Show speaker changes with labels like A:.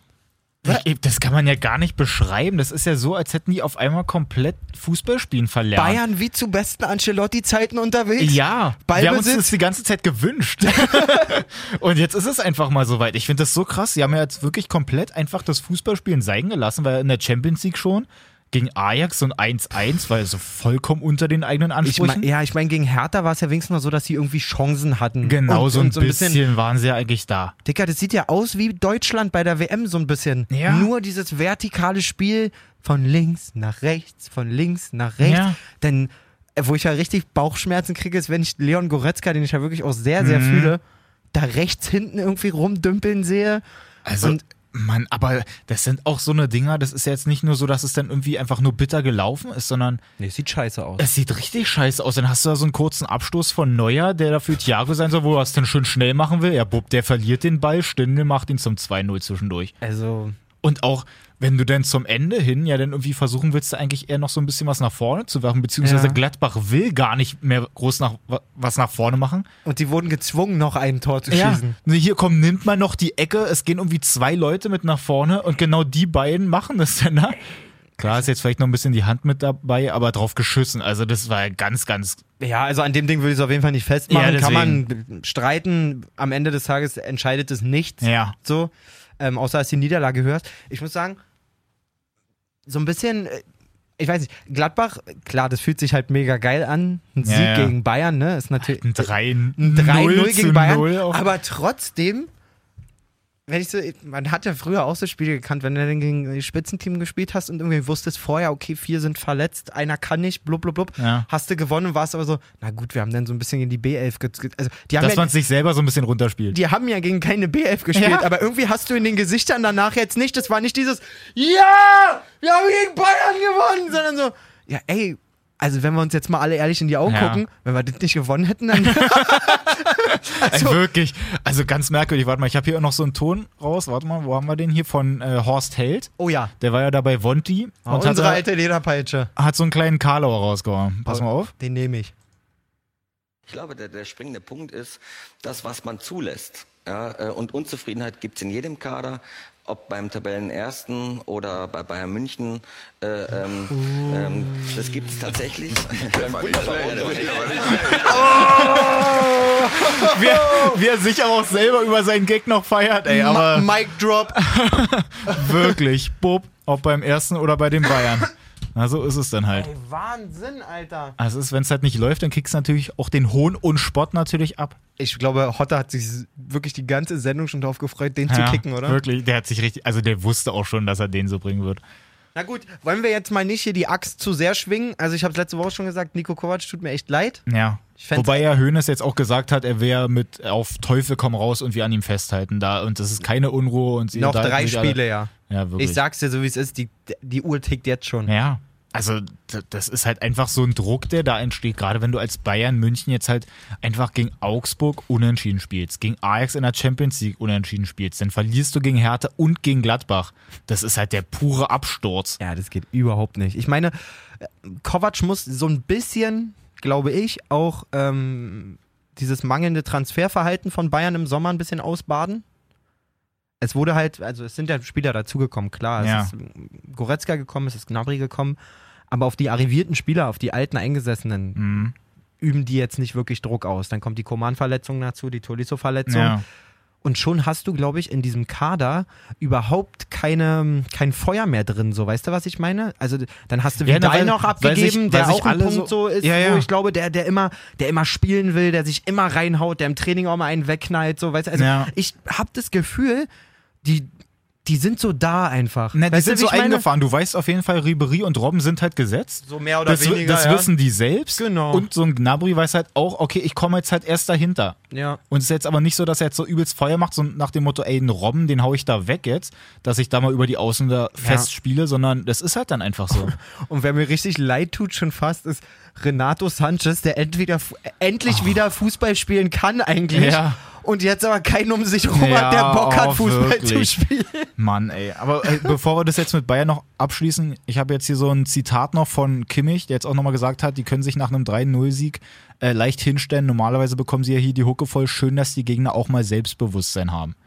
A: ich, das kann man ja gar nicht beschreiben. Das ist ja so, als hätten die auf einmal komplett Fußballspielen verlernt.
B: Bayern wie zu besten Ancelotti-Zeiten unterwegs?
A: Ja, wir haben uns
B: Ballbesitz.
A: das die ganze Zeit gewünscht. und jetzt ist es einfach mal soweit. Ich finde das so krass. Sie haben ja jetzt wirklich komplett einfach das Fußballspielen sein gelassen, weil in der Champions League schon gegen Ajax so ein 1-1 war so vollkommen unter den eigenen
B: Ich mein,
A: Ansprüchen.
B: ja, ich meine, gegen Hertha war es ja wenigstens noch so, dass sie irgendwie Chancen hatten.
A: genau,
B: und,
A: so,
B: und
A: ein bisschen, waren sie ja eigentlich da.
B: Dicker, das sieht ja aus wie Deutschland bei der WM so ein bisschen.
A: Ja.
B: Nur dieses vertikale Spiel von links nach rechts, von links nach rechts.
A: Ja.
B: Denn äh, wo ich ja richtig Bauchschmerzen kriege, ist, wenn ich Leon Goretzka, den ich ja wirklich auch sehr,
A: Mhm.
B: sehr fühle, da rechts hinten irgendwie rumdümpeln sehe.
A: Also,
B: Und-
A: Mann, aber das sind auch so eine Dinger, das ist ja jetzt nicht nur so, dass es dann irgendwie einfach nur bitter gelaufen ist, sondern
B: Nee, sieht scheiße aus.
A: es sieht richtig scheiße aus. Dann hast du da so einen kurzen Abstoß von Neuer, der dafür Thiago sein soll, wo er es dann schön schnell machen will. Ja, Bub, der verliert den Ball, Stindel macht ihn zum 2-0 zwischendurch.
B: Also,
A: Und auch, wenn du dann zum Ende hin ja dann irgendwie versuchen willst, da eigentlich eher noch so ein bisschen was nach vorne zu werfen, beziehungsweise
B: Ja.
A: Gladbach will gar nicht mehr groß nach, was nach vorne machen.
B: und die wurden gezwungen, noch ein Tor zu schießen.
A: Nee, hier komm, nimmt man noch die Ecke, es gehen irgendwie zwei Leute mit nach vorne und genau die beiden machen das denn da. Klar ist jetzt vielleicht noch ein bisschen die Hand mit dabei, aber drauf geschissen. Also das war ja ganz, ganz.
B: Ja, also an dem Ding würde ich es auf jeden Fall nicht festmachen.
A: Ja,
B: Kann man streiten. Am Ende des Tages entscheidet es nichts.
A: Ja.
B: So, ähm, außer dass die Niederlage hörst. Ich muss sagen, so ein bisschen, äh, ich weiß nicht, Gladbach, klar, das fühlt sich halt mega geil an. Ein
A: Ja,
B: Sieg
A: ja.
B: gegen Bayern, ne? Ist natürlich
A: Ein 3-0
B: ein 3-0
A: zu
B: gegen Bayern.
A: 0 auf-
B: aber trotzdem, wenn ich so, man hat ja früher auch so Spiele gekannt, wenn du dann gegen die Spitzenteam gespielt hast und irgendwie wusstest vorher, okay, vier sind verletzt, einer kann nicht, blub, blub, blub.
A: Ja.
B: Hast du gewonnen und warst aber so, na gut, wir haben dann so ein bisschen in die B11 gezogen. Also, die haben
A: dass
B: ja,
A: man sich selber so ein bisschen runterspielt.
B: die haben ja gegen keine BF gespielt,
A: Ja.
B: aber irgendwie hast du in den Gesichtern danach jetzt nicht, das war nicht dieses Ja, wir haben gegen Bayern gewonnen, sondern so, ja, ey, also wenn wir uns jetzt mal alle ehrlich in die Augen
A: Ja.
B: gucken, wenn wir das nicht gewonnen hätten, dann
A: Ey, Wirklich. Also ganz merkwürdig. Warte mal, ich habe hier auch noch so einen Ton raus. Warte mal, wo haben wir den hier? Von äh, Horst Held.
B: Oh ja,
A: Der war ja dabei Wonti und hat,
B: Ah, unsere
A: da-
B: alte Oh. Lederpeitsche,
A: hat so einen kleinen Karlauer rausgehauen. Pass mal auf.
B: den nehme ich.
C: Ich glaube, der, der springende Punkt ist das, was man zulässt. Ja, äh, und Unzufriedenheit gibt es in jedem Kader, ob beim Tabellenersten oder bei Bayern München. Äh, ähm, ähm, das gibt es tatsächlich.
A: Wie, wie er sich aber auch selber über seinen Gag noch feiert, ey.
B: Ma
A: Aber
B: Mic Drop.
A: Wirklich, Bob, ob beim ersten oder bei den Bayern. Na, so ist es dann halt.
B: Ey, Wahnsinn, Alter.
A: Also es ist, wenn es halt nicht läuft, dann kriegst du natürlich auch den Hohn und Spott natürlich ab.
B: Ich glaube, Hotter hat sich wirklich die ganze Sendung schon drauf gefreut, den zu kicken, oder?
A: Wirklich, der hat sich richtig, also der wusste auch schon, dass er den so bringen wird.
B: Na gut, wollen wir jetzt mal nicht hier die Axt zu sehr schwingen? Also, ich habe letzte Woche schon gesagt, Nico Kovac tut mir echt leid.
A: Ja.
B: Ich fänd's-
A: Wobei ja Hönes jetzt auch gesagt hat, er wäre mit auf Teufel komm raus und wir an ihm festhalten da und das ist keine Unruhe und sie
B: Noch
A: unterhalten
B: drei
A: sich alle.
B: Spiele, ja.
A: Ja, wirklich.
B: Ich sag's dir so, wie es ist, die, die Uhr tickt jetzt schon.
A: Ja, also d- das ist halt einfach so ein Druck, der da entsteht, gerade wenn du als Bayern München jetzt halt einfach gegen Augsburg unentschieden spielst, gegen Ajax in der Champions League unentschieden spielst, dann verlierst du gegen Hertha und gegen Gladbach. Das ist halt der pure Absturz.
B: Ja, das geht überhaupt nicht. Ich meine, äh, Kovac muss so ein bisschen, glaube ich, auch ähm, dieses mangelnde Transferverhalten von Bayern im Sommer ein bisschen ausbaden. Es wurde halt, also es sind ja Spieler dazugekommen, klar. Es
A: Ja.
B: ist äh, Goretzka gekommen, es ist Gnabry gekommen. Aber auf die arrivierten Spieler, auf die alten Eingesessenen,
A: Mhm.
B: üben die jetzt nicht wirklich Druck aus. Dann kommt die Koman-Verletzung dazu, die Tolisso-Verletzung.
A: Ja.
B: Und schon hast du, glaube ich, in diesem Kader überhaupt keine, kein Feuer mehr drin, so weißt du, was ich meine? Also dann hast du
A: Ja,
B: Vidal
A: na, weil-
B: noch
A: weil
B: abgegeben,
A: sich- weil
B: der
A: sich
B: auch ein
A: alle
B: Punkt
A: so-
B: so, ist,
A: Ja, ja.
B: wo ich glaube, der, der immer, der immer spielen will, der sich immer reinhaut, der im Training auch mal einen wegknallt, so weißt du. Also
A: Ja.
B: ich habe das Gefühl, die, die sind so da einfach.
A: Na, die
B: weißt
A: sind
B: du, wie
A: so
B: ich meine?
A: eingefahren. Du weißt auf jeden Fall, Ribery und Robben sind halt gesetzt.
B: So mehr oder
A: Das, wi-
B: weniger.
A: das
B: ja.
A: wissen die selbst.
B: Genau.
A: Und so ein Gnabry weiß halt auch, okay, ich komme jetzt halt erst dahinter.
B: Ja.
A: Und es ist jetzt aber nicht so, dass er jetzt so übelst Feuer macht, so nach dem Motto, ey, den Robben, den hau ich da weg jetzt, dass ich da mal über die Außen da festspiele, sondern das ist halt dann einfach so.
B: Und wer mir richtig leid tut, schon fast, ist Renato Sanchez, der entweder fu- endlich wieder Fußball spielen kann eigentlich.
A: Ja.
B: Und jetzt aber keinen um sich rum
A: Ja,
B: hat, der Bock hat,
A: oh,
B: Fußball
A: wirklich.
B: zu spielen.
A: Mann, ey. Aber ey, bevor wir das jetzt mit Bayern noch abschließen, ich habe jetzt hier so ein Zitat noch von Kimmich, der jetzt auch nochmal gesagt hat, die können sich nach einem 3-0-Sieg äh, leicht hinstellen. Normalerweise bekommen sie ja hier die Hucke voll. Schön, dass die Gegner auch mal Selbstbewusstsein haben.